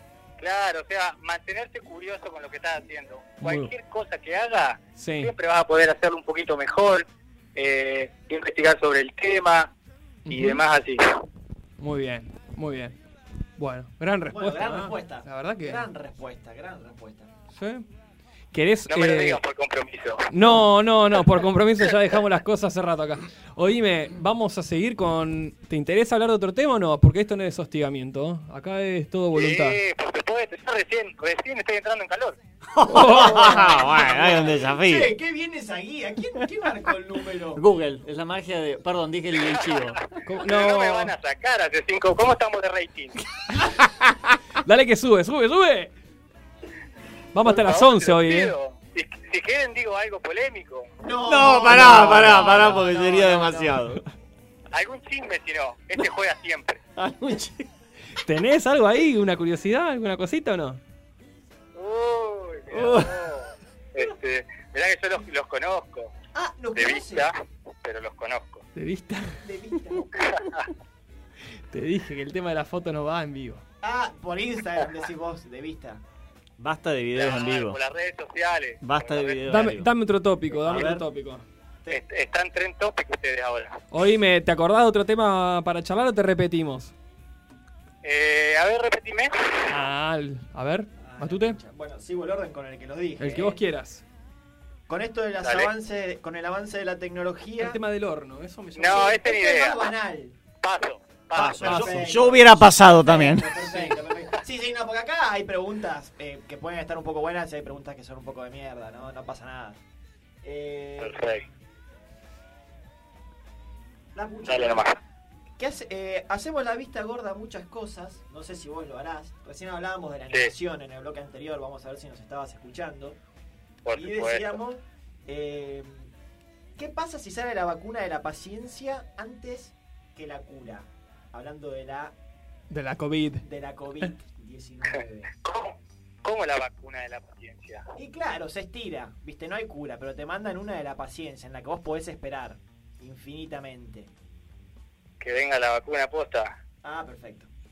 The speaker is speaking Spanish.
Claro, o sea, mantenerse curioso con lo que estás haciendo. Muy- Cualquier cosa que hagas, Sí. siempre vas a poder hacerlo un poquito mejor, eh, investigar sobre el tema y Ujú. demás así. Muy bien, muy bien. Bueno, gran respuesta. Bueno, gran ¿no? respuesta. La verdad que. Gran respuesta, gran respuesta. ¿Sí? ¿Querés.? No me lo eh, digas por compromiso. no, no, no, por compromiso ya dejamos las cosas hace rato acá. Oíme, vamos a seguir con. ¿Te interesa hablar de otro tema o no? Porque esto no es hostigamiento. ¿eh? Acá es todo voluntad. Sí, por supuesto, yo recién, recién estoy entrando en calor. bueno, hay un desafío. Che, qué bien esa guía. ¿Quién, quién marcó el número? Google, es la magia de. Perdón, dije el del chivo. ¿Cómo- No. No, me van a sacar hace cinco. ¿Cómo estamos de rating? dale que sube, sube, sube. Vamos hasta Por las favor, 11 te lo hoy, ¿eh? pido. Si, si quieren, digo algo polémico. No, pará, no, pará, no, pará, no, porque no, sería no, demasiado. Algún chisme, si no. Este juega siempre. ¿Tenés algo ahí? ¿Una curiosidad? ¿Alguna cosita o no? Uy, mirá vos. Este, mirá que yo los, los conozco no. Ah, ¿lo de conoces? vista, pero los conozco. ¿Te viste? De vista. Te dije que el tema de la foto no va en vivo. Ah, por Instagram decís vos, de vista. Basta de videos en Claro, vivo. Ah, Por las redes sociales. Basta de Por las videos en Dame, vivo. dame otro tópico, dame A otro ver. tópico. redes- est- Están tren topic ustedes ahora. Oíme, ¿te acordás de otro tema para charlar o te repetimos? Eh, a ver, repetime. Ah, el- a ver, Matute, Bueno, sigo el orden con el que los dije. el que eh. vos quieras. Con esto de las Dale. avances, con el avance de la tecnología. El Este tema del horno, eso me llamó. No, Sí, esta ni este es idea. más banal. Paso, paso. Yo- perfecto. Yo hubiera pasado también. Perfecto, perfecto. Sí, sí, no, porque acá hay preguntas eh, que pueden estar un poco buenas y hay preguntas que son un poco de mierda, ¿no? No pasa nada. Eh, Perfecto. la pucha. Dale nomás. ¿Qué hace- eh, hacemos la vista gorda a muchas cosas, no sé si vos lo harás. Recién hablábamos de la Sí. animación en el bloque anterior, vamos a ver si nos estabas escuchando. Por y supuesto. decíamos, eh, ¿qué pasa si sale la vacuna de la paciencia antes que la cura? Hablando de la, De la COVID. de la COVID-19. ¿Cómo, cómo la vacuna de la paciencia? Y claro, se estira, viste, no hay cura, pero te mandan una de la paciencia en la que vos podés esperar infinitamente. Que venga la vacuna posta. Ah, perfecto.